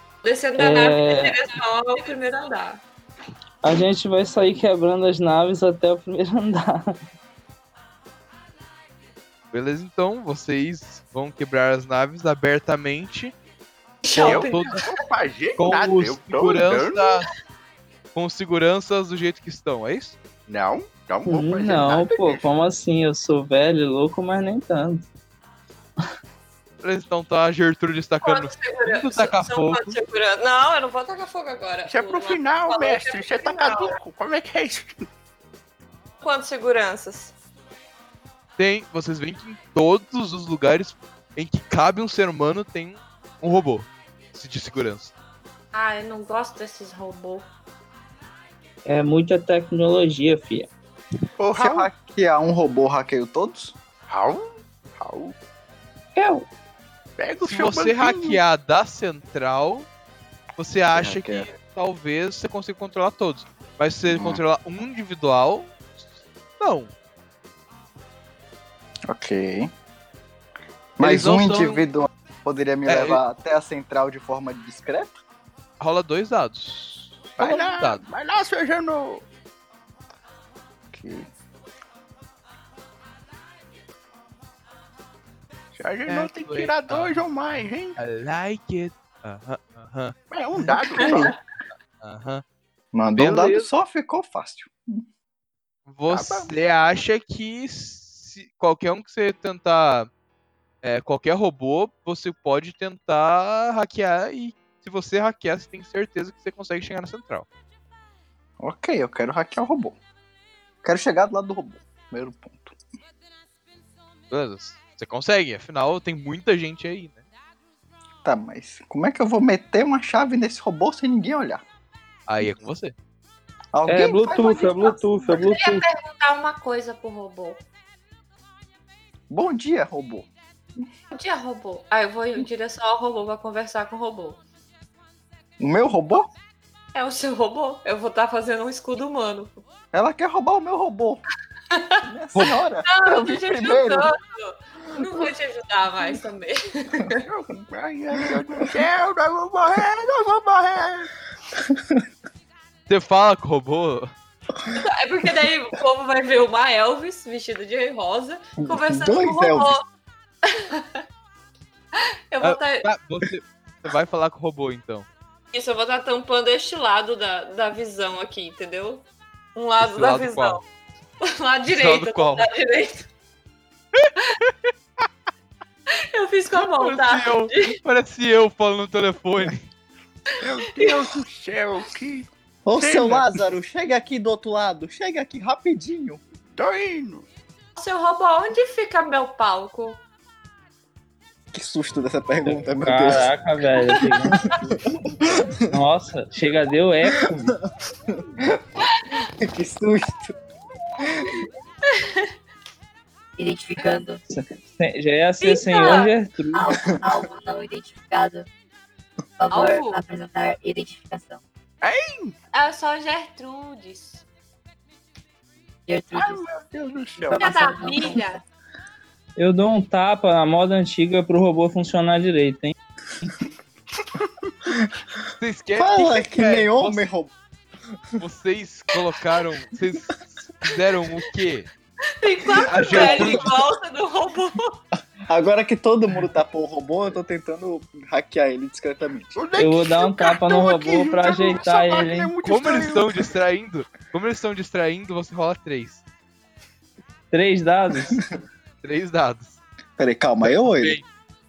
Descendo da nave, É, pessoal, o primeiro andar. a gente vai sair quebrando as naves até o primeiro andar. Beleza, então vocês vão quebrar as naves abertamente. Shopping. Eu tô- Não vou fazer com nada. os Eu tô andando. seguranças. Com os seguranças do jeito que estão, é isso? Não, não vou Hum, fazer Não, nada pô, disso. como assim? Eu sou velho, e louco, mas nem tanto. Beleza, então tá a Gertrude estacando. Quanto segurança? Muito tacar São fogo. quanto segurança? Não, eu não vou tacar fogo agora. Isso é pro O- final, falou que mestre. é pro Você tá final. caduco. Como é que é isso? Quantas seguranças? Tem, vocês veem que em todos os lugares em que cabe um ser humano tem um robô de segurança. Ah, eu não gosto desses robôs. É muita tecnologia, É fia. Ô, Se eu Raul. hackear um robô, hackeio todos? Raul. Raul. Eu. Pega o Se seu você banquinho. hackear da central, você acha que hackear. talvez você consiga controlar todos. Mas se você Hum. controlar um individual, não. Ok. Mas não um são- individual poderia me É, levar até a central de forma discreta? Rola dois dados. Vai Rola um lá, dado. vai lá, seu Jano. Ok. Seu Jano É, tem que foi. tirar dois ou mais, hein? I like it. Aham, aham, É um dado só. aham. Mandou um dado Beleza. só, ficou fácil. Você acha que se qualquer um que você tentar. é, qualquer robô, você pode tentar hackear e se você hackear, você tem certeza que você consegue chegar na central. Ok, eu quero hackear o robô. Quero chegar do lado do robô. Primeiro ponto. Beleza? Você consegue, afinal tem muita gente aí, né? Tá, mas como é que eu vou meter uma chave nesse robô sem ninguém olhar? Aí é com você. Alguém É faz uma Bluetooth, é ligação. Bluetooth, é Bluetooth. Vou dar uma coisa pro robô. Bom dia, robô. Bom dia, robô. Ah, eu vou em direção ao robô pra conversar com o robô. O meu robô? É o seu robô? Eu vou estar fazendo um escudo humano. Ela quer roubar o meu robô. Minha senhora, Não, eu tô vi te primeiro. ajudando. Não vou te ajudar mais também. Ai, ai, meu Deus do céu, nós vamos morrer, nós vamos morrer. Você fala com o robô, É porque daí o povo vai ver uma Elvis vestida de rosa conversando Dois com o robô. Elvis. eu vou Ah, estar tá, você, você vai falar com o robô então. isso, eu vou estar tampando este lado da, da visão aqui, entendeu? Um lado Esse da lado visão. qual? Um lado Esse direito. lado qual? um lado direito. eu fiz com a mão, tá? Parece eu, parece eu falando no telefone. Meu Deus do céu, que Ô, Sim, seu né? Lázaro, chega aqui do outro lado. Chega aqui rapidinho. tô indo. Seu robô, onde fica meu palco? Que susto dessa pergunta, meu Deus. Caraca, velho. Nossa, chega deu eco. Que susto. Identificando. Já ia ser Eita! senhor Gertrude. Alvo, alvo não identificado. Por favor, Alvo? apresentar identificação. É só Gertrudes. Ai, Gertrudes. meu Deus do céu. Filha da filha! Eu dou um tapa à moda antiga pro robô funcionar direito, hein? Vocês querem. Fala vocês que querem- nem homem roubou. Vocês colocaram. Vocês fizeram o quê? Tem A quatro velhos Gertrude- em volta do robô. Agora que todo mundo tapou o robô, eu tô tentando hackear ele discretamente. Onde é Eu que vou dar um fica o tapa no cartão aqui? robô pra Tá no ajeitar sapato, ele, é hein? muito Como eles estranho. estão distraindo? Como eles estão distraindo, você rola três. Três dados. Três dados. Peraí, calma, eu ou ele? Quem?